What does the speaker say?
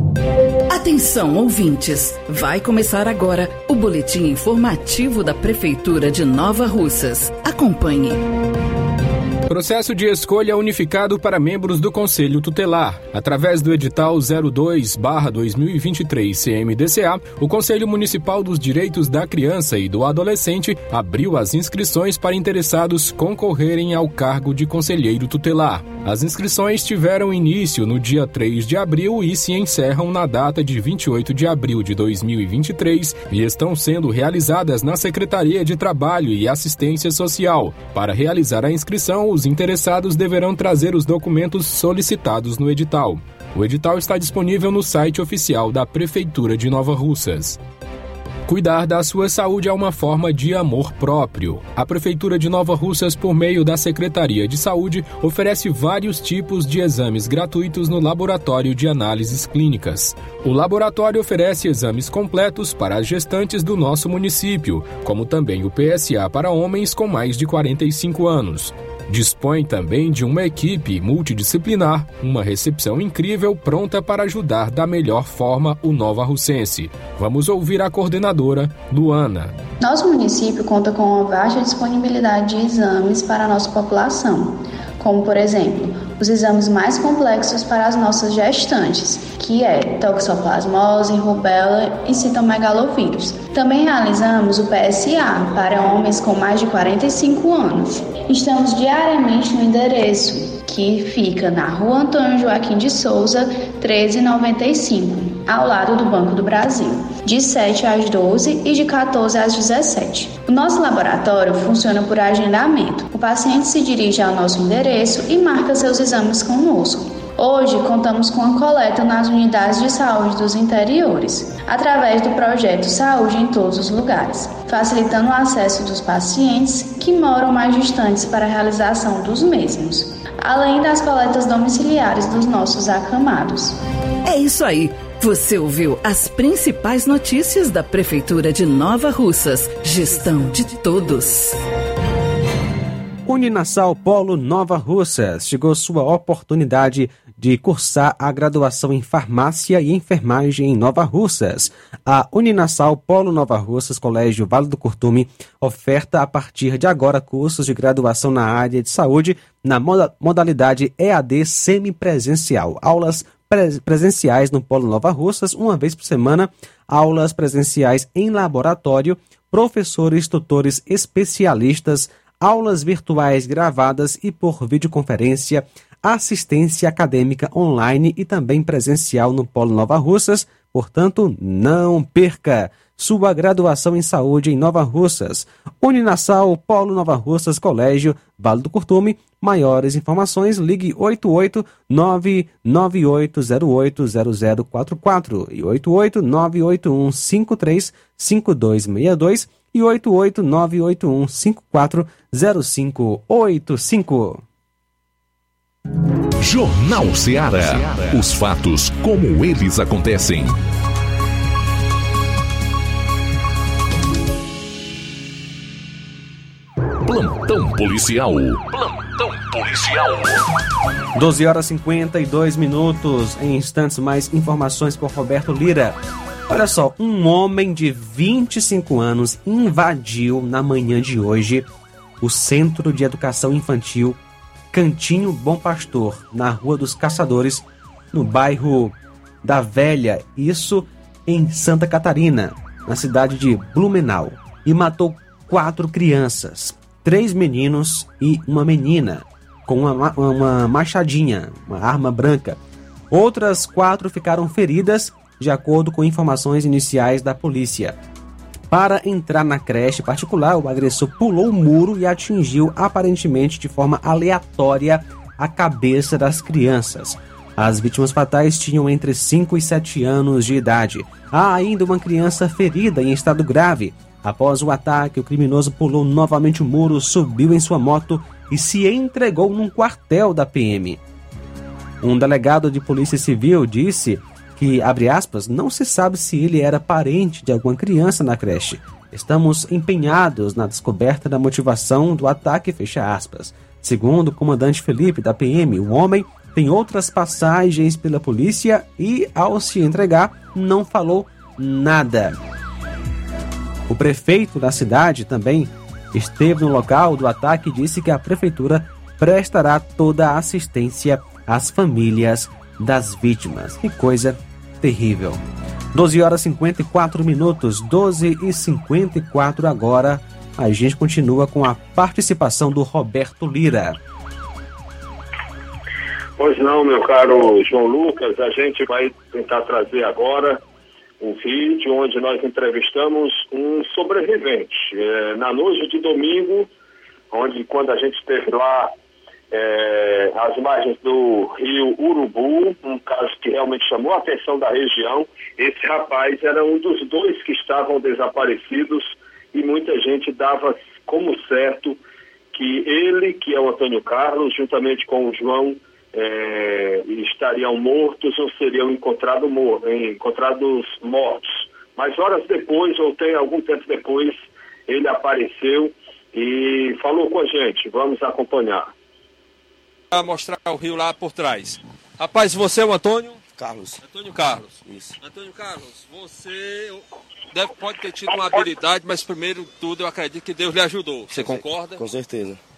Atenção, ouvintes! Vai começar agora o boletim informativo da Prefeitura de Nova Russas. Acompanhe. Processo de escolha unificado para membros do Conselho Tutelar. Através do edital 02/2023 CMDCA, o Conselho Municipal dos Direitos da Criança e do Adolescente abriu as inscrições para interessados concorrerem ao cargo de conselheiro tutelar. As inscrições tiveram início no dia 3 de abril e se encerram na data de 28 de abril de 2023 e estão sendo realizadas na Secretaria de Trabalho e Assistência Social. Para realizar a inscrição, os interessados deverão trazer os documentos solicitados no edital. O edital está disponível no site oficial da Prefeitura de Nova Russas. Cuidar da sua saúde é uma forma de amor próprio. A Prefeitura de Nova Russas, por meio da Secretaria de Saúde, oferece vários tipos de exames gratuitos no Laboratório de Análises Clínicas. O laboratório oferece exames completos para as gestantes do nosso município, como também o PSA para homens com mais de 45 anos. Dispõe também de uma equipe multidisciplinar, uma recepção incrível pronta para ajudar da melhor forma o Nova Russense. Vamos ouvir a coordenadora, Luana. Nosso município conta com uma vasta disponibilidade de exames para a nossa população, como por exemplo, os exames mais complexos para as nossas gestantes, que é toxoplasmose, rubéola e citomegalovírus. Também realizamos o PSA para homens com mais de 45 anos. Estamos diariamente no endereço que fica na Rua Antônio Joaquim de Souza, 1395 ao lado do Banco do Brasil, de 7 às 12 e de 14 às 17. O nosso laboratório funciona por agendamento. O paciente se dirige ao nosso endereço e marca seus exames conosco. Hoje contamos com a coleta nas unidades de saúde dos interiores, através do projeto Saúde em Todos os Lugares, facilitando o acesso dos pacientes que moram mais distantes para a realização dos mesmos, além das coletas domiciliares dos nossos acamados. É isso aí. Você ouviu as principais notícias da Prefeitura de Nova Russas. Gestão de todos. Uninassal Polo Nova Russas. Chegou sua oportunidade de cursar a graduação em farmácia e enfermagem em Nova Russas. A Uninassal Polo Nova Russas, Colégio Vale do Curtume, oferta a partir de agora cursos de graduação na área de saúde na modalidade EAD semipresencial. Aulas presenciais no Polo Nova Russas, uma vez por semana, aulas presenciais em laboratório, professores, tutores especialistas, aulas virtuais gravadas e por videoconferência, assistência acadêmica online e também presencial no Polo Nova Russas. Portanto, não perca! sua graduação em saúde em Nova Russas. Uninassal, Polo Nova Russas, Colégio, Vale do Curtume. Maiores informações, ligue 88998080044 e 88981535262 e 88981540585. Jornal Ceará. Os fatos como eles acontecem. Plantão policial. Plantão policial. 12 horas 52 minutos. Em instantes, mais informações por Roberto Lira. Olha só, um homem de 25 anos invadiu na manhã de hoje o Centro de Educação Infantil Cantinho Bom Pastor, na Rua dos Caçadores, no bairro da Velha, isso em Santa Catarina, na cidade de Blumenau, e matou quatro crianças três meninos e uma menina com uma, uma machadinha, uma arma branca. Outras quatro ficaram feridas, de acordo com informações iniciais da polícia. Para entrar na creche particular, o agressor pulou o muro e atingiu aparentemente de forma aleatória a cabeça das crianças. As vítimas fatais tinham entre 5 e 7 anos de idade. Há ainda uma criança ferida em estado grave. Após o ataque, o criminoso pulou novamente o muro, subiu em sua moto e se entregou num quartel da PM. Um delegado de Polícia Civil disse que, abre aspas, não se sabe se ele era parente de alguma criança na creche. Estamos empenhados na descoberta da motivação do ataque, fecha aspas. Segundo o comandante Felipe da PM, o homem tem outras passagens pela polícia e, ao se entregar, não falou nada. O prefeito da cidade também esteve no local do ataque e disse que a prefeitura prestará toda a assistência às famílias das vítimas. Que coisa terrível. 12 horas e 54 minutos, 12 e 54 agora. A gente continua com a participação do Roberto Lira. Pois não, meu caro João Lucas, a gente vai tentar trazer agora um vídeo onde nós entrevistamos um sobrevivente. É, na noite de domingo, onde quando a gente esteve lá é, às margens do rio Urubu, um caso que realmente chamou a atenção da região, esse rapaz era um dos dois que estavam desaparecidos e muita gente dava como certo que ele, que é o Antônio Carlos, juntamente com o João é, estariam mortos ou seriam encontrado mor encontrados mortos. Mas horas depois, ou tem algum tempo depois, ele apareceu e falou com a gente. Vamos acompanhar. A mostrar o rio lá por trás. Rapaz, você é o Antônio? Carlos. Antônio Carlos. Isso. Antônio Carlos, você deve, pode ter tido uma habilidade, mas primeiro tudo eu acredito que Deus lhe ajudou. Você concorda? Com certeza.